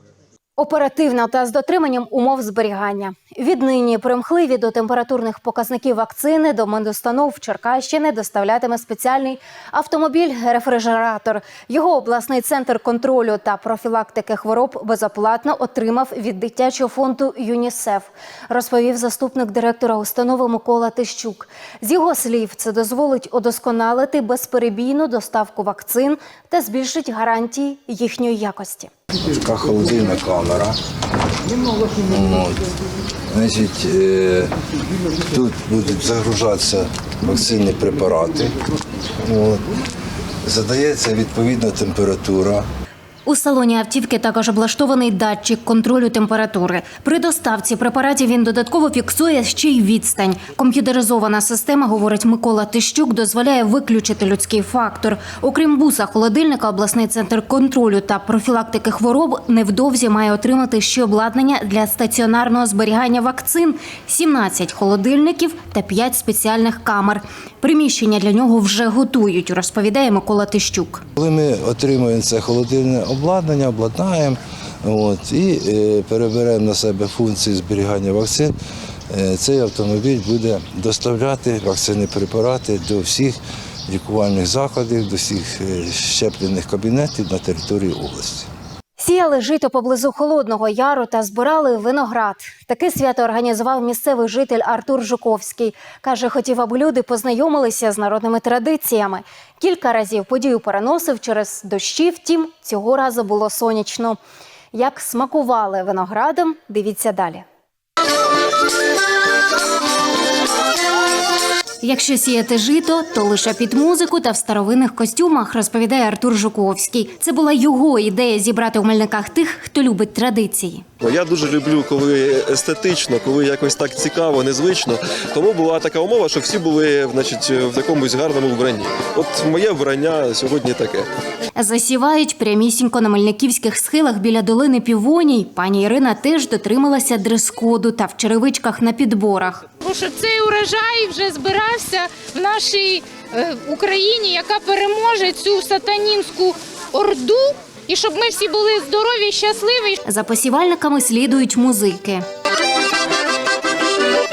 Оперативно та з дотриманням умов зберігання. Віднині примхливі до температурних показників вакцини до медустанов Черкащини доставлятиме спеціальний автомобіль-рефрижератор. Його обласний центр контролю та профілактики хвороб безоплатно отримав від дитячого фонду ЮНІСЕФ, розповів заступник директора установи Микола Тищук. З його слів, це дозволить удосконалити безперебійну доставку вакцин та збільшить гарантії їхньої якості. Така холодильна камера. От. Значить, е, тут будуть загружатися вакцинні препарати. От. Задається відповідна температура. У салоні автівки також облаштований датчик контролю температури. При доставці препаратів він додатково фіксує ще й відстань. Комп'ютеризована система, говорить Микола Тищук, дозволяє виключити людський фактор. Окрім буса холодильника, обласний центр контролю та профілактики хвороб невдовзі має отримати ще обладнання для стаціонарного зберігання вакцин, 17 холодильників та 5 спеціальних камер. Приміщення для нього вже готують, розповідає Микола Тищук. Коли ми отримуємо це холодильне обладнання, обладнаємо от, і е, переберемо на себе функції зберігання вакцин, е, цей автомобіль буде доставляти вакцинні препарати до всіх лікувальних закладів, до всіх е, щеплених кабінетів на території області. Сіяли жито поблизу Холодного Яру та збирали виноград. Таке свято організував місцевий житель Артур Жуковський. Каже, хотів, аби люди познайомилися з народними традиціями. Кілька разів подію переносив через дощі, втім, цього разу було сонячно. Як смакували виноградом, дивіться далі. Якщо сіяти жито, то лише під музику та в старовинних костюмах, розповідає Артур Жуковський. Це була його ідея зібрати у Мельниках тих, хто любить традиції. Я дуже люблю, коли естетично, коли якось так цікаво, незвично. Тому була така умова, що всі були значить, в якомусь гарному вбранні. От моє вбрання сьогодні таке. Засівають прямісінько на мельниківських схилах біля долини Півоній. Пані Ірина теж дотрималася дрес-коду та в черевичках на підборах. Тому що цей урожай вже збирався в нашій е, Україні, яка переможе цю сатанінську орду, і щоб ми всі були здорові, щасливі. За посівальниками слідують музики.